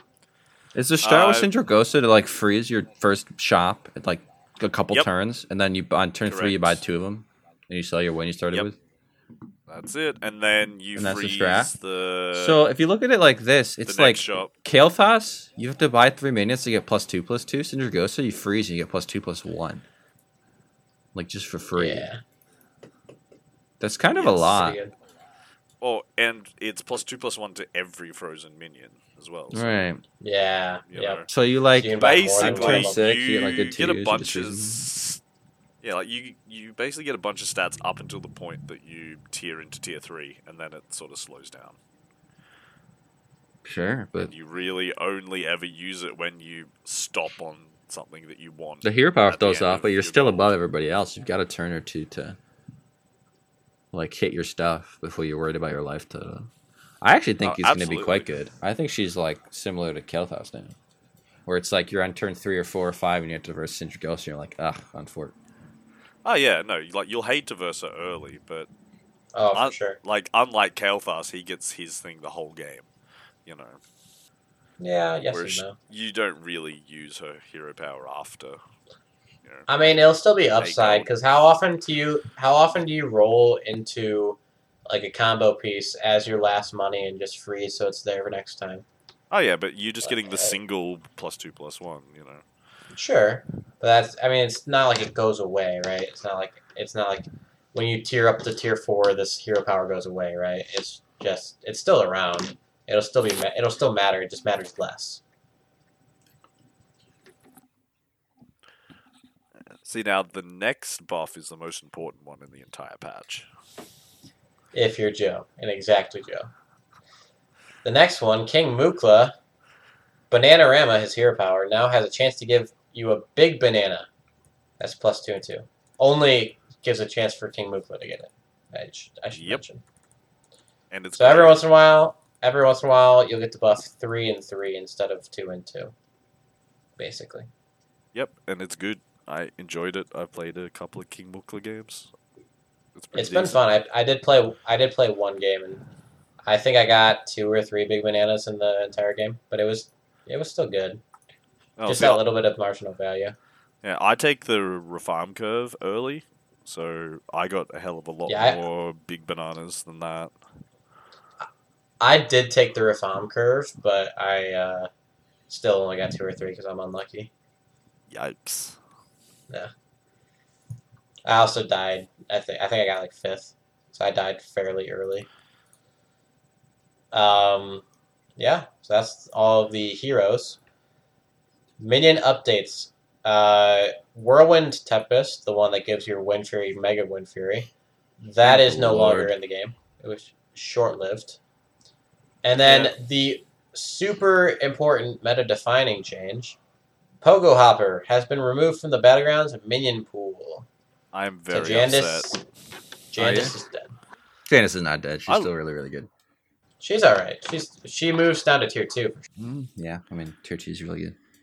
Is the start with Uh, Sindragosa to like freeze your first shop at like a couple Yep. turns, and then you on turn three you buy Correct. two of them, and you sell your one you started Yep. with? That's it, and then you And that's the freeze strat? the. so if you look at it like this, Uh, the it's next like shop. Kael'thas, you have to buy three minions to get plus two plus two. Sindragosa, you freeze and you get plus two plus one, like just for free. yeah. That's kind of Yes. a lot, pretty good. Oh, and it's plus two plus one to every frozen minion as well. so, right? Yeah. you Yeah. know. So you like "Oh, You can buy more than one Basically, of them. Two sick, you get, like, you good get a twos, you bunch just of. use s- Yeah, like you, you basically get a bunch of stats up until the point that you tier into tier three, and then it sort of slows down. sure, but You really only ever use it when you stop on something that you want. The hero power at the throws end off, of but you're your still build. above everybody else. You've got a turn or two to like hit your stuff before you're worried about your life total. I actually think Oh, he's going to be absolutely. quite good. I think she's like similar to Kelthos now, where it's like you're on turn three or four or five and you have to verse Sindra Ghost and you're like, ugh, on four. Oh yeah, no, like you'll hate Diversa early, but Oh, un- for sure. like unlike Kael'thas, he gets his thing the whole game. You know, Yeah. Yes whereas and no. you don't really use her hero power after. You know. I mean, it'll still be upside gold. because how often do you how often do you roll into like a combo piece as your last money and just freeze so it's there for next time? Oh yeah, but you're just getting the Uh, single plus two plus one. You know, Sure, but that's I mean, it's not like it goes away, right? It's not like it's not like when you tier up to tier four, this hero power goes away, right? It's just it's still around. It'll still be ma- it'll still matter. It just matters less. see now the next buff is the most important one in the entire patch. If you're Joe, and exactly Joe. The next one, King Mukla, Bananarama, his hero power, now has a chance to give you a big banana. That's plus two and two. Only gives a chance for King Mukla to get it. I sh- I should, Yep. mention. And it's So every once in a while, every once in a while, you'll get to buff three and three instead of two and two. Basically, yep, and it's good. I enjoyed it. I played a couple of King Mukla games. It's it's been fun. I, I did play I did play one game, and I think I got two or three big bananas in the entire game, but it was it was still good. Oh, just see, that little bit of marginal value. Yeah, I take the reform curve early, so I got a hell of a lot Yeah, I- more big bananas than that. I did take the reform curve, but I uh, still only got two or three because I'm unlucky. Yikes! I also died. I think I think I got like fifth, so I died fairly early. Um, yeah. So that's all of the heroes. Minion updates. Uh, Whirlwind Tempest, the one that gives your Wind Fury Mega Wind Fury, that Oh, is no Lord. longer in the game. It was short lived. And then Yeah. the super important meta defining change. Pogo Hopper has been removed from the Battlegrounds minion pool. I'm very so Jandis, upset. Jandis yeah? is dead. Janice is not dead. She's I- still really, really good. She's all right. She's she moves down to tier two. yeah, I mean, tier two is really good.